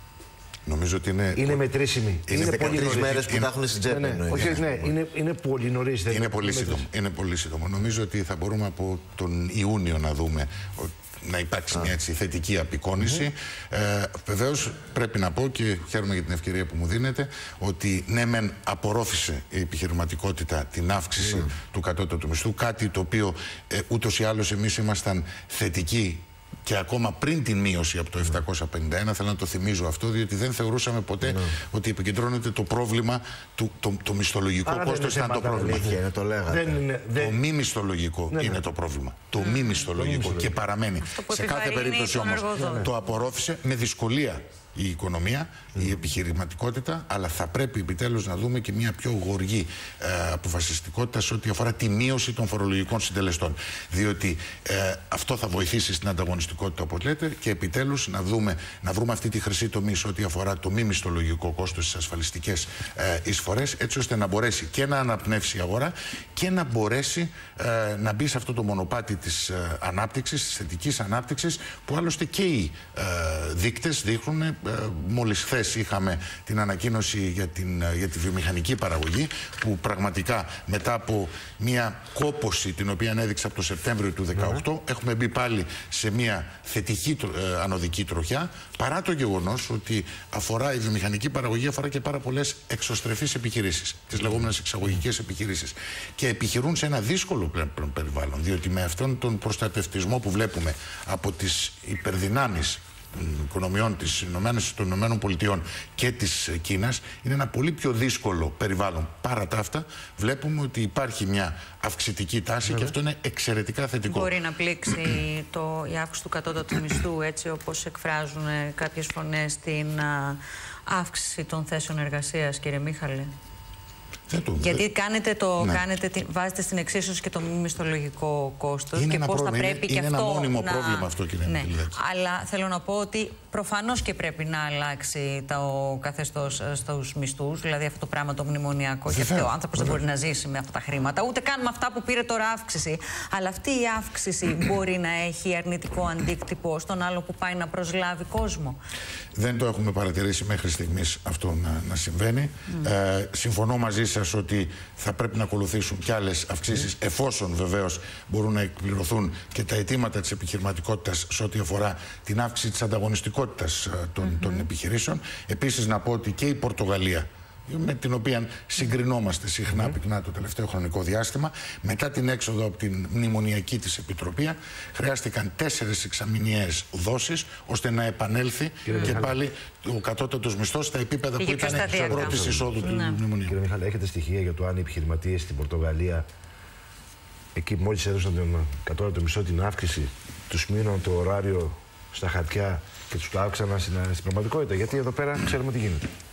Νομίζω ότι είναι. Είναι μετρήσιμη. Είναι, είναι πολύ νωρίς. μέρε που τα έχουν στην τσέπη. Ναι, ναι, όχι, ναι, είναι, είναι πολύ νωρίς. Είναι, πολύ σύντομο. είναι πολύ σύντομο. Νομίζω ότι θα μπορούμε από τον Ιούνιο να δούμε να υπάρξει μια έτσι θετική απεικόνηση. Mm -hmm. ε, Βεβαίως πρέπει να πω και χαίρομαι για την ευκαιρία που μου δίνετε ότι ναι, μεν απορρόφησε η επιχειρηματικότητα την αύξηση του κατώτατου μισθού, κάτι το οποίο ε, ούτως ή άλλως εμείς ήμασταν θετικοί και ακόμα πριν την μείωση από το 751, θέλω να το θυμίζω αυτό, διότι δεν θεωρούσαμε ποτέ ναι. ότι επικεντρώνεται το πρόβλημα, του, το, το μισθολογικό κόστος ήταν το πρόβλημα. Είναι, το, δεν είναι, δεν... το μη μισθολογικό ναι, ναι. είναι το πρόβλημα. Το μη μισθολογικό και παραμένει. Σε κάθε περίπτωση όμως το απορρόφησε με δυσκολία η οικονομία, η επιχειρηματικότητα, αλλά θα πρέπει επιτέλους να δούμε και μια πιο γοργή ε, αποφασιστικότητα σε ό,τι αφορά τη μείωση των φορολογικών συντελεστών. Διότι ε, αυτό θα βοηθήσει στην ανταγωνιστικότητα, όπως λέτε, και επιτέλους να, δούμε, να βρούμε αυτή τη χρυσή τομή σε ό,τι αφορά το μη μισθολογικό κόστος στις ασφαλιστικές ε, εισφορές, έτσι ώστε να μπορέσει και να αναπνεύσει η αγορά και να μπορέσει ε, να μπει σε αυτό το μονοπάτι της ε, ανάπτυξης, της θετικής ανάπτυξης, που άλλωστε και οι ε, δείκτες δείχνουν. Ε, Μόλις χθες είχαμε την ανακοίνωση για, την, ε, για τη βιομηχανική παραγωγή, που πραγματικά μετά από μια κόποση την οποία έδειξε από το Σεπτέμβριο του 2018, έχουμε μπει πάλι σε μια θετική ε, ανωδική τροχιά, παρά το γεγονός ότι αφορά η βιομηχανική παραγωγή αφορά και πάρα πολλές εξωστρεφείς επιχειρήσεις, τις λεγόμενες εξαγωγικές επιχειρήσεις. Και επιχειρούν σε ένα δύσκολο πλέον περιβάλλον, διότι με αυτόν τον προστατευτισμό που βλέπουμε από τις υπερδυνάμεις οικονομιών της Ηνωμένες, των Ηνωμένων Πολιτειών και της Κίνας είναι ένα πολύ πιο δύσκολο περιβάλλον. Παρά τα αυτά βλέπουμε ότι υπάρχει μια αυξητική τάση και αυτό είναι εξαιρετικά θετικό. Μπορεί να πλήξει το, η αύξηση του κατώτατου μισθού έτσι όπως εκφράζουν κάποιες φωνές την α, αύξηση των θέσεων εργασίας κύριε Μίχαλε. Γιατί κάνετε το, ναι. κάνετε, βάζετε στην εξίσωση και το μη μισθολογικό κόστος και πώς θα πρέπει είναι, και είναι αυτό. Είναι ένα μόνιμο να... πρόβλημα αυτό, κύριε ναι. Αλλά θέλω να πω ότι προφανώς και πρέπει να αλλάξει το καθεστώς ε, στους μισθούς, δηλαδή αυτό το πράγμα το μνημονιακό. Γιατί ο άνθρωπος δεν μπορεί να ζήσει με αυτά τα χρήματα. Ούτε καν με αυτά που πήρε τώρα αύξηση. Αλλά αυτή η αύξηση μπορεί να έχει αρνητικό αντίκτυπο στον άλλο που πάει να προσλάβει κόσμο. Δεν το έχουμε παρατηρήσει μέχρι στιγμής αυτό να, να συμβαίνει. Ε, συμφωνώ μαζί σα ότι θα πρέπει να ακολουθήσουν κι άλλες αυξήσεις, εφόσον βεβαίως μπορούν να εκπληρωθούν και τα αιτήματα της επιχειρηματικότητας σε ό,τι αφορά την αύξηση της ανταγωνιστικότητας ε, των, των επιχειρήσεων. Επίσης, να πω ότι και η Πορτογαλία με την οποία συγκρινόμαστε συχνά mm. πυκνά το τελευταίο χρονικό διάστημα. Μετά την έξοδο από την μνημονιακή της Επιτροπή, χρειάστηκαν τέσσερις εξαμηνιαίες δόσεις ώστε να επανέλθει και πάλι ο κατώτατος μισθός στα επίπεδα που ήταν πρώτης εισόδου του ναι. μνημονιακού. Κύριε Μιχάλη, έχετε στοιχεία για το αν οι επιχειρηματίες στην Πορτογαλία εκεί μόλις έδωσαν τον κατώτατο μισθό την αύξηση, τους μείναν το ωράριο στα χαρτιά και τους το άκουσαν στην πραγματικότητα; Γιατί εδώ πέρα ξέρουμε τι γίνεται.